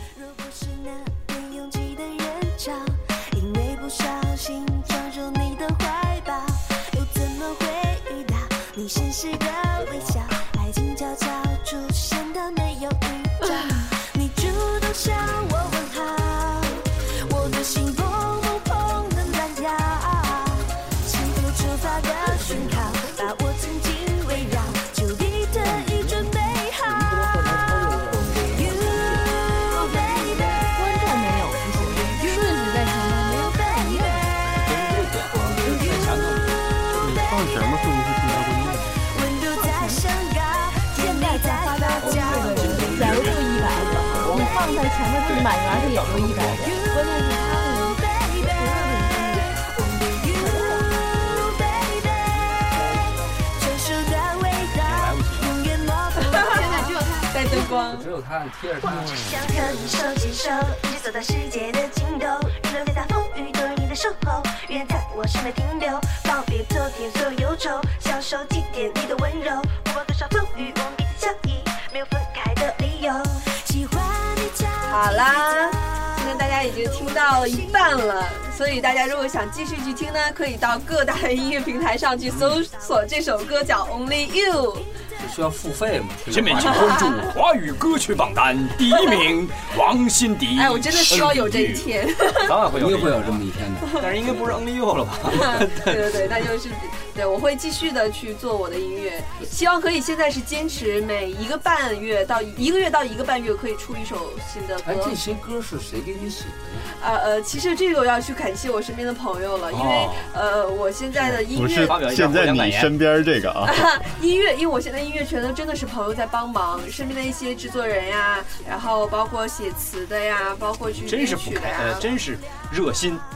是那被拥挤的人潮，因为不小心撞入你的怀抱，又怎么会遇到你绅士的微笑？爱情悄悄出现的没有预兆，你主动向我问好，我的心砰砰砰的乱跳，幸福出发的讯号把我紧紧围绕，就已特意准备好。Only you, 观 baby. 众没有出现，顺序在前面没有反应。放什么是不是新加坡音温度在升高，甜蜜在发酵。假如就一百个，你放在前面，它满园它也就一百个。关键是他们 You, baby. Only you, baby. 专属的味道，永远抹不掉。带灯光。只有他贴着他。想和你手牵手，一直走到世界的尽头，任由微大风雨都你的守候，愿在我身边停留，告别昨天所有忧愁，享受祭奠你的温柔，不管多少风雨，我们彼此相依，没有分开的理由。喜欢你悄好啦，今天大家已经听到一半了，所以大家如果想继续去听呢，可以到各大的音乐平台上去搜索这首歌叫《Only You》。需要付费吗？下面请关注华语歌曲榜单第一 名王心迪。哎，我真的希望有这一，天。当然会肯定会有有这么一天的。但是应该不是 Only You 了吧？对对对，那就是对，我会继续的去做我的音乐，希望可以现在是坚持每一个半月到一个月到一个半月可以出一首新的哎，歌这。些歌是谁给你写的？呃呃，其实这个我要去感谢我身边的朋友了，因为哦呃我现在的音不乐是现在你身边这个啊， 音乐，因为我现在音乐全都真的是朋友在帮忙，身边的一些制作人呀，然后包括写词的呀，包括去真编是不曲的开，呃，呀，真是热心。